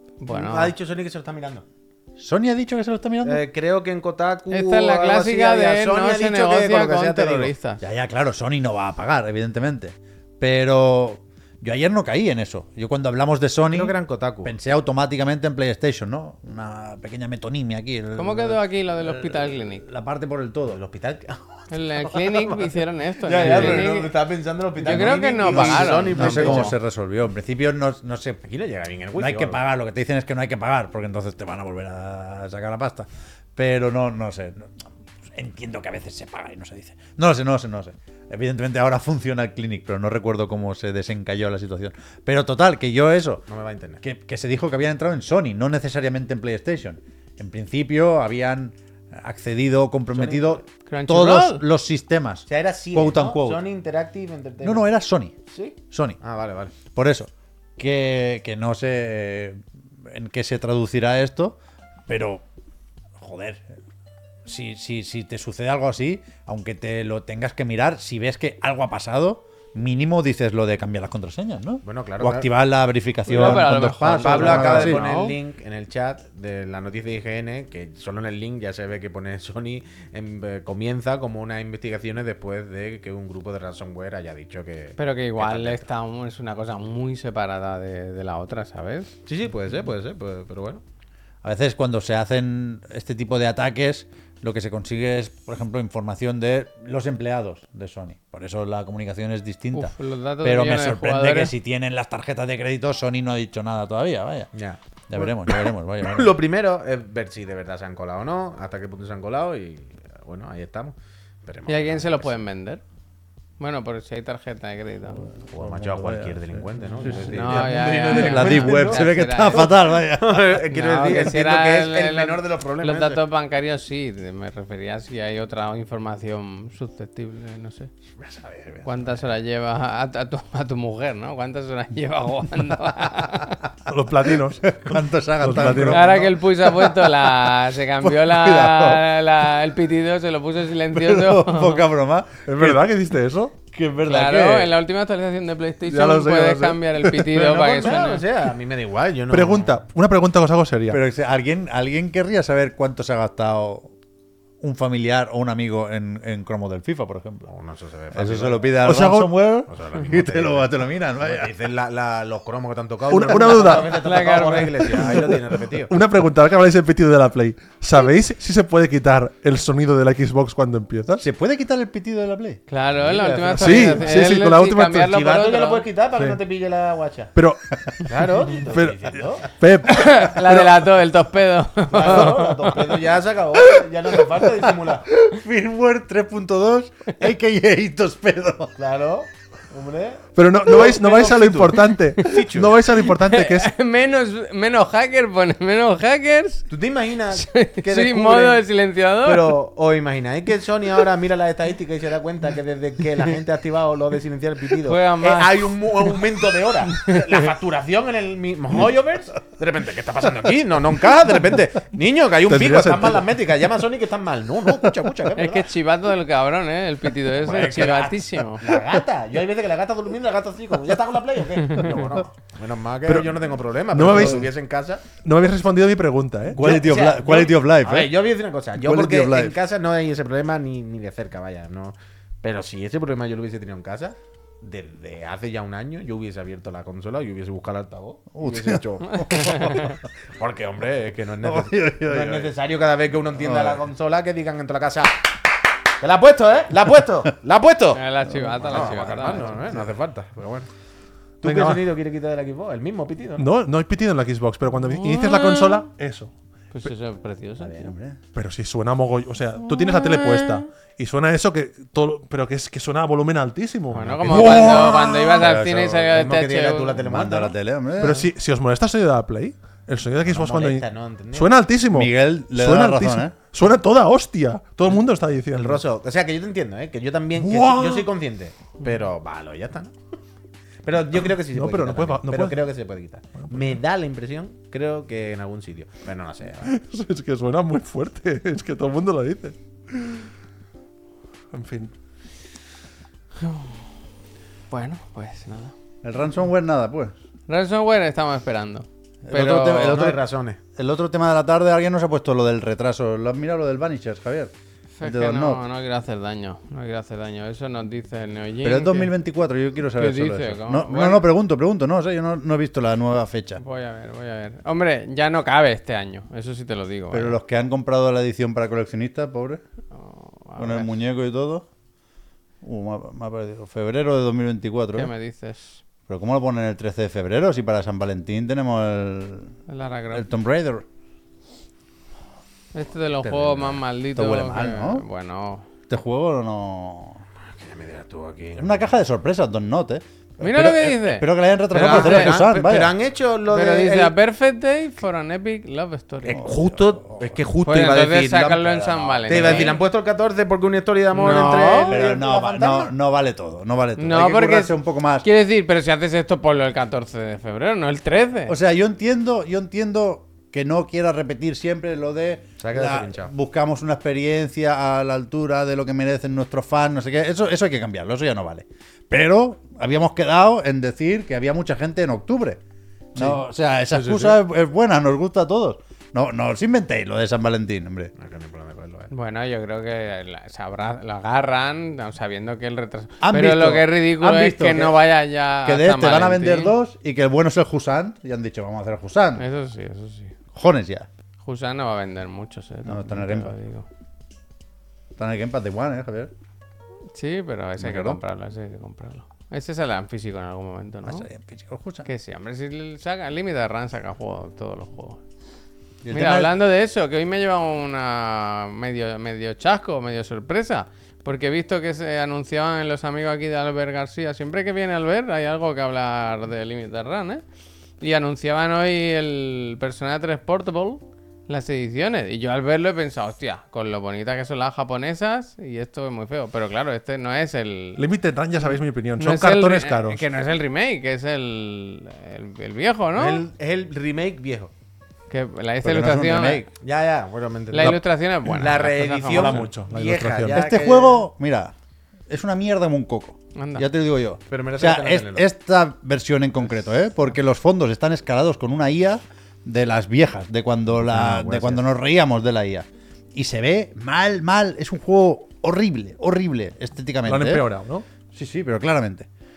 Bueno, Ha dicho Sony que se lo está mirando. Sony ha dicho que se lo está mirando. Eh, creo que en Kotaku. Esta es la o algo así clásica había. de Sony no se ha dicho que negocia lo que con sea te digo. terroristas. Ya, ya, claro, Sony no va a pagar, evidentemente. Pero yo ayer no caí en eso. Yo cuando hablamos de Sony Creo que era en Kotaku. pensé automáticamente en PlayStation, ¿no? Una pequeña metonimia aquí. el- ¿Cómo quedó aquí lo del Hospital Clinic? La parte por el todo. El hospital. En el Clinic hicieron esto. en ya, el ya, pero Clinic- no, estaba pensando en el hospital. Yo creo que no pagaron. No Sony, No sé PlayStation. cómo se resolvió. En principio no, no sé. Aquí le llega bien el juicio. No hay que pagar. Lo que te dicen es que no hay que pagar, porque entonces te van a volver a sacar la pasta. Pero no, no sé. No- Entiendo que a veces se paga y no se dice. No lo sé, no lo sé, no lo sé. Evidentemente ahora funciona el clinic, pero no recuerdo cómo se desencalló la situación. Pero total, que yo eso. No me va a entender. que, que se dijo que habían entrado en Sony, no necesariamente en PlayStation. En principio habían accedido o comprometido Crunchyroll. todos los sistemas. O sea, era Siri, Quote ¿no? unquote. Sony Interactive Entertainment. No, no, era Sony. ¿Sí? Sony. Ah, vale, vale. Por eso, que, que no sé en qué se traducirá esto, pero, joder, si, si, si te sucede algo así, aunque te lo tengas que mirar, si ves que algo ha pasado, mínimo dices lo de cambiar las contraseñas, ¿no? Bueno, O claro, claro. activar la verificación Bueno, pero a con lo dos mejor pasos. Ah, Pablo o acaba de algo así. poner ¿no? el link en el chat de la noticia de IGN, que solo en el link ya se ve que pone Sony em, eh, comienza como unas investigaciones después de que un grupo de ransomware haya dicho que... Pero que igual tal. está un- es una cosa muy separada de, de la otra, ¿sabes? Sí, sí, puede ser, puede ser, puede- pero bueno. A veces cuando se hacen este tipo de ataques, lo que se consigue es, por ejemplo, información de los empleados de Sony. Por eso la comunicación es distinta. Uf, los datos de Pero me millones de sorprende que jugadores. si tienen las tarjetas de crédito, Sony no ha dicho nada todavía, vaya. Ya Ya. veremos, ya veremos, vaya. vaya. Lo primero es ver si de verdad se han colado o no, hasta qué punto se han colado y bueno, ahí estamos. Esperemos. ¿Y a quién se lo pueden vender? Bueno, por si hay tarjeta de crédito. O macho, a cualquier delincuente, ¿no? Quiero decir, No, ya, ya- ya, ya. no delincuente, La Deep ¿no? Web se ve que Será está eso. fatal, vaya. Quiero No, decir, que si entiendo era que es el, el- el- menor de los problemas. Los ese. datos bancarios sí, de- me refería a si hay otra información susceptible, no sé. A ver, a ver. ¿Cuántas horas lleva a, a tu, a tu mujer, no? ¿Cuántas horas lleva jugando? Los platinos. ¿Cuántos ha Los gastado? en latinos. broma? Ahora que el Puy se ha puesto la... Se cambió la, Cuidado. la- el pitido, se lo puso Pero, silencioso. poca broma. ¿Es verdad que hiciste eso? Que es verdad Claro, que... en la última actualización de PlayStation Ya lo sé, ya lo puedes sé. cambiar el pitido Pero no para que con suene. nada, o sea, a mí me da igual, yo no. Pregunta, una pregunta que os hago seria. Pero si alguien, alguien querría saber cuánto se ha gastado un familiar o un amigo en, en cromo del FIFA, por ejemplo. No, no, eso se ve fácil. Eso se lo pide al Os hago- ransomware O sea, ahora mismo y te te digo. lo, te lo miran, Te vaya. Dicen la- la- los cromos que te han tocado. Una- ¿no? una duda. ¿Cuántas veces te ha La tocado carne. Borja Iglesias? Ahí lo tienes repetido. Una pregunta, ahora que habláis del pitido de la Play. ¿Sabéis si se puede quitar el sonido de la Xbox cuando empiezas? ¿Se puede quitar el pitido de la Play? Claro, en la Sí, última sí, actualización. sí, sí, Él con la última cambiarlo por Chivato otro. ya lo puedes quitar para Sí. que no te pille la guacha. Pero, Claro, te estoy Pero- diciendo. Pep, La delató, el tospedo. Claro, la torpedo ya se acabó. Ya no hace falta disimular. Firmware 3.2, a.k.a. Tospedo. Claro, hombre. pero no, no vais, no vais a lo importante. No vais a lo importante que es. menos, menos hacker, pone. Menos hackers. ¿Tú te imaginas que Sí, descubren- modo de silenciador. Pero, ¿os imagináis que Sony ahora mira las estadísticas y se da cuenta que desde que la gente ha activado lo de silenciar el pitido, eh, Juega más. hay un mu- aumento de horas? La facturación en el mismo Hoyoverse, de repente, ¿qué está pasando aquí? No, no encaja, de repente, niño, que hay un Tendría pico, están sentido. mal las métricas, llama a Sony que están mal. No, no, escucha, escucha, que Es es, que es verdad. chivato del cabrón, ¿eh? El pitido ese. Bueno, es que- chivatísimo. La gata, yo hay veces que la gata durmiendo y la gata así, como, ¿ya está con la play o qué? Yo, bueno, menos mal que Pero- yo no tengo problema, no pero me si habéis- lo tuviese en casa. No me habéis respondido a mi pregunta, ¿eh? Quality, Yo, of, o sea, li- quality yo- of life, a ver, eh. yo voy a decir una cosa. Yo Quality porque of life. en casa no hay ese problema ni, ni de cerca, vaya, no. Pero si ese problema yo lo hubiese tenido en casa, desde hace ya un año, yo hubiese abierto la consola y hubiese buscado el altavoz. y hubiese hecho... porque, hombre, es que no es, neces- Oy, oy, oy, no es oy. necesario cada vez que uno entienda la consola que digan en toda la casa. Que la ha puesto, ¿eh? La ha puesto, la ha puesto. Eh, La chivata, la No, vamos a chivata. la calmarnos, chivata. ¿eh? No hace falta, pero bueno. ¿Tú Venga, qué va. sonido quieres quitar del equipo? El mismo pitido. ¿no? No, no hay pitido en la Xbox, pero cuando inicias Ah. la consola, eso. Pues eso es precioso. tío. Pero si suena mogollón. O sea, tú tienes la tele Ah. puesta y suena eso que todo. Pero que es que suena a volumen altísimo. Bueno, como cuando, cuando ibas al cine y este salía del mismo que diga tú techo. la tele- Manda la tele, hombre. Pero si, si os molesta el sonido de la Play, el sonido de Xbox cuando. molesta, no, ¿entendés? suena altísimo. Miguel le da suena la razón, ¿eh? Suena toda hostia. Todo el mundo está El diciendo. roso. O sea, que yo te entiendo, ¿eh? Que yo también. que ¡Guau! sí- yo soy consciente. Pero, vale, ya está, ¿no? Pero yo creo que sí se No, puede pero quitar no puede también, pa- pero no puede. pues creo que se puede quitar. Me da la impresión, creo que en algún sitio. Pero no lo sé. Es que suena muy fuerte. Es que todo el mundo lo dice. En fin. Bueno, pues nada. El ransomware, nada, pues. Ransomware estamos esperando. El Pero otro tema- el Pero otro- no hay razones. Ah, El otro tema de la tarde, alguien nos ha puesto lo del retraso. ¿Lo has mirado lo del Vanishers, Javier? es El que de Don't no, Knock. no quiero hacer daño. No quiero hacer daño. Eso nos dice el Neo Geo Pero es que- 2024, yo quiero saber ¿Qué solo dice? eso. ¿Cómo? No, Bueno. no, no, pregunto, pregunto. No, sé, yo no, no he visto la nueva fecha. Voy a ver, voy a ver. Hombre, ya no cabe este año. Eso sí te lo digo. ¿eh? Pero vaya. los que han comprado la edición para coleccionistas, pobre, Oh, a con el ver, muñeco y todo. Uh, me ha- me ha parecido. Febrero de 2024. ¿Qué ¿eh? me dices? Pero ¿cómo lo ponen el 13 de febrero? Si para San Valentín tenemos el, Lara Croft. el Tomb Raider. Este de los Terrible. juegos más malditos. Esto huele mal, que- ¿no? Bueno. Este juego no. ¿Qué me dirás tú aquí? Es una caja de sorpresas, Don Not, ¿eh? Mira Espero- lo que eh, dice. Espero que la hayan Pero retrasado por hacer hace- a Susan, ah, pero, vaya. han hecho lo Pero de. dice el- A Perfect Day for an Epic Love Story. Eh, justo, es que justo Pues iba a entonces decir. sacarlo en no, San no, Valentín. Te iba a decir, le han puesto el 14 porque una historia de amor No, entre él. Pero no, va- no, no vale todo, no vale todo. No, Hay que porque- currarse un poco más. Quiero decir, pero si haces esto, ponlo el 14 de febrero, no el 13. O sea, yo entiendo, yo entiendo que no quiera repetir siempre lo de Se ha quedado la- pinchado. buscamos una experiencia a la altura de lo que merecen nuestros fans, no sé qué. Eso, eso hay que cambiarlo, eso ya no vale. Pero habíamos quedado en decir que había mucha gente en octubre. No, o sea, esa Sí, sí, excusa es- es buena, nos gusta a todos. No, no os inventéis lo de San Valentín, hombre. No, que no hay problema con lo de- Bueno, yo creo que la- se abra- lo agarran no, sabiendo que el retraso. Han Pero visto- lo que es ridículo han es visto que, que- no vaya ya. Que a de Ah, San este van a Valentín. Eh. vender dos y que el bueno es el Husant. Y han dicho, vamos a hacer el Husant. Eso sí, eso sí. Jones ya. Husán no va a vender muchos, eh. también No, está en el te Game lo Pass. digo. Están en el Game Pass de One, ¿eh, Javier? Sí, pero ese hay que quedo. comprarlo, ese hay que comprarlo. Ese sale en físico en algún momento, Va a ¿no? salir en físico el Husant. Que sí, hombre, si le saca, Limited Run saca juego, todos los juegos. Y el Mira, tema es- hablando de eso, que hoy me he llevado una medio, medio chasco, medio sorpresa, porque he visto que se anunciaban en los amigos aquí de Albert García, siempre que viene Albert hay algo que hablar de Limited Run, ¿eh? Y anunciaban hoy el Persona 3 Portable, las ediciones, y yo al verlo he pensado, hostia, con lo bonitas que son las japonesas, y esto es muy feo, pero claro, este no es el... Limited Run, ya sabéis mi opinión. no Son es el eh, cartones re- caros. Que no es el remake, que es el, el, el viejo, ¿no? Es el- es el remake viejo. Que la esta Porque no es un ilustración... remake. Ya, ya, bueno, me entendí. La ilustración es buena. la las cosas reedición como mola mucho, la vieja, ilustración. ya Este que- juego, mira, es una mierda como un coco. Anda. Ya te lo digo yo. Pero o merece sea, la pena es- tenerlo. esta versión en concreto, ¿eh? Porque los fondos están escalados con una IA de las viejas, de cuando, la, de cuando nos reíamos de la IA. Y se ve mal, mal. Es un juego horrible, horrible estéticamente. Lo han ¿eh? empeorado, ¿no? Sí, sí, pero claramente.